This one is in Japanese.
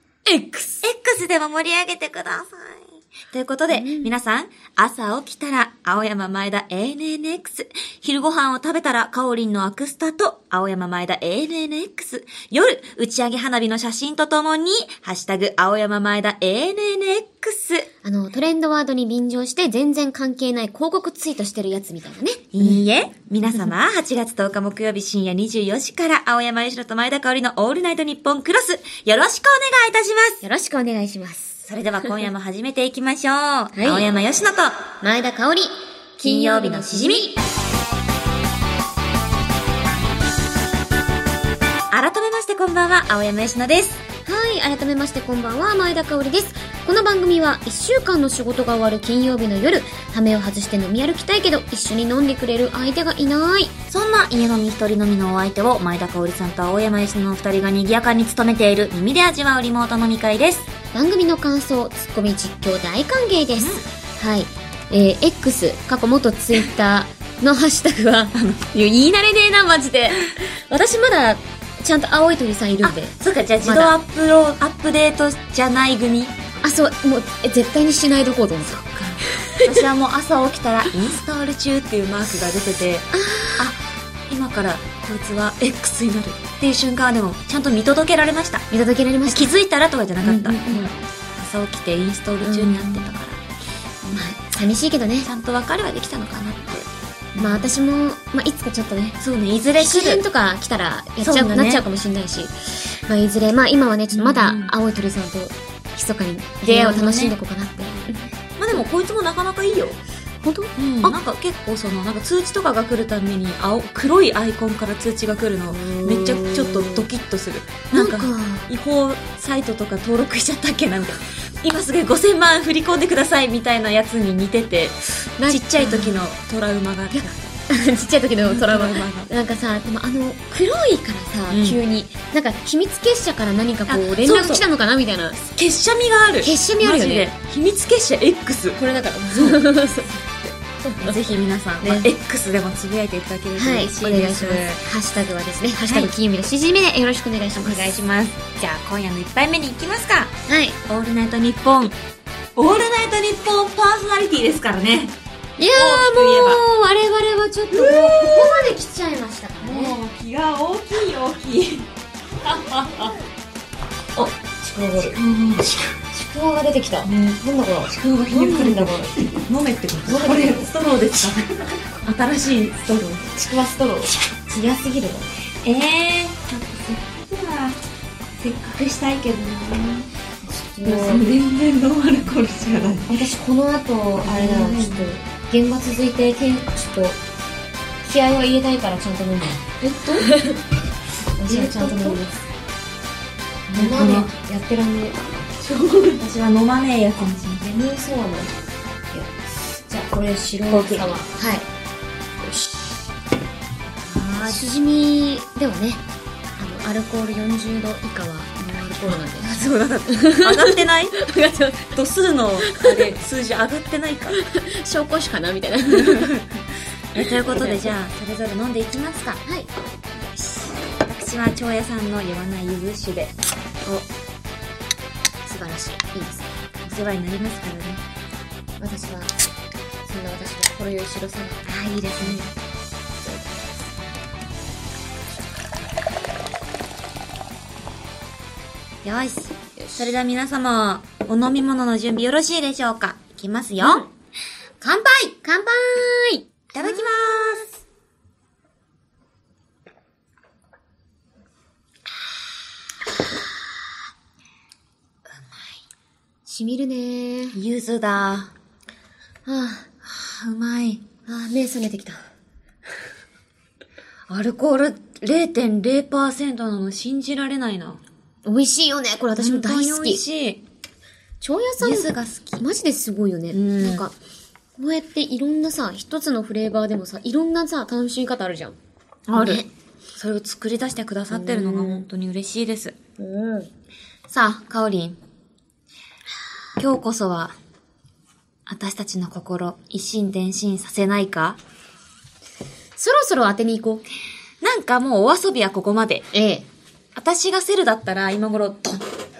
X! X でも盛り上げてください。ということで、皆さん、朝起きたら、青山前田 ANNX。昼ご飯を食べたら、かおりんのアクスタと、青山前田 ANNX。夜、打ち上げ花火の写真とともに、ハッシュタグ、青山前田 ANNX。あの、トレンドワードに便乗して全然関係ない広告ツイートしてるやつみたいなね。いいえ、皆様、8月10日木曜日深夜24時から、青山由ろと前田香織のオールナイトニッポンクロス、よろしくお願いいたします。よろしくお願いします。それでは今夜も始めていきましょう。い青山由ろと、前田香織、金曜日のしじみ。改めましてこんばんは、青山佳乃です。はい、改めましてこんばんは、前田香織です。この番組は、一週間の仕事が終わる金曜日の夜、ハメを外して飲み歩きたいけど、一緒に飲んでくれる相手がいない。そんな家飲み一人飲みのお相手を前田香織さんと青山佳乃のお二人が賑やかに務めている耳で味わうリモート飲み会です。番組の感想、ツッコミ実況大歓迎です。はい。えー、X、過去元ツイッターのハッシュタグは、 いや言い慣れねえな、マジで。私まだ、ちゃんと青い鳥さんいるんで。そうか、じゃあ自ま動だアップロ、アップデートじゃない組。あ、そう、もう、え絶対にしないどこうと思った。私はもう朝起きたらインストール中っていうマークが出てて、あ、今からこいつは X になるっていう瞬間はでもちゃんと見届けられました。見届けられました。気づいたらとかじゃなかった、うんうんうん朝起きてインストール中になってたから、まあ、寂しいけどね。ちゃんと別れはできたのかなってまあ、私も、まあ、いつかちょっとね、そうねいずれ必来然るとか来たら、やっちゃ、そううだねなっちゃうかもしれないし。まあ、いずれ、まあ今はね、ちょっとまだうんうん青い鳥さんと密かに出会いを楽しんでいこうかなって。まあでもこいつもなかなかいいよ。本当うん、あなんか結構その、なんか通知とかが来るために青、黒いアイコンから通知が来るの、めっちゃちょっとドキッとする。ななんんかか、、違法サイトとか登録しちゃったっけなみたいな。今すぐ5000万振り込んでくださいみたいなやつに似てて、なんかちっちゃい時のトラウマがあった。 ちっちゃい時 のトラウマ。が。なんかさ、でもあの、黒いからさ、うん急に、なんか秘密結社から何かこあう、連そうそ絡う来たのかなみたいな。結社味がある。結社味あるよマジねで。秘密結社 X。これだから、そう。 ぜひ皆さん、ねまあ X でもつぶやいていただけるとはい、嬉しおい願いしでますす。。ハッシュタグはですね、ハッシュタグ金曜日のしじみでよろしくお願いします。お願いします。じゃあ今夜の一杯目に行きますか。はい。オールナイトニッポン。オールナイトニッポンパーソナリティですからね。いや大きーくもう言えば我々はちょっともうここまで来ちゃいましたからね。う気が大きい大きい。お、ちくわがちくわが出てきた。なんだこれ。ちくわがひねくれてるこれ。飲めってことこれストローですか新しいストローちくわストロー。ちやすぎるな。ええー、ちょっとせっかくはせっかくしたいけどなもう全然ノンアルコールじゃない私この後あれだなうんちょっと現場続いてけんちょっと気合は入れたいからちゃんと飲むえっ私はちゃんと飲みますと飲まねやってらんね私は飲まねえやつにしまえ眠そうなのいやじゃあこれ白オいーケー皮はいあしじみではねあのアルコール40度以下はノンアルコールなんでそうだ上がってない度数のあれ数字上がってないか証拠しかなみたいなえということでじゃあそれぞれ飲んでいきますかはい私は長屋さんの言わないゆず酒で素晴らしいいいですねお世話になりますからね私はそんな私のほろ酔い白さんああいいですねよしそれでは皆様お飲み物の準備よろしいでしょうかいきますよ、乾杯乾杯いただきまーすしみるねーゆずだははあうまいあ、ああ、目覚めてきた。アルコール0.0%なの信じられないな美味しいよね。これ私も大本当好に美味き。しい蝶屋さゆずん、が好きマジですごいよね。んなんか、こうやっていろんなさ、一つのフレーバーでもさ、いろんなさ、楽しみ方あるじゃん。あるね。それを作り出してくださってるのが本当に嬉しいです。うん。さあ、かおりん。今日こそは、私たちの心、一心伝心させないかそろそろ当てに行こう。なんかもうお遊びはここまで。ええ。私がセルだったら今頃、ドン、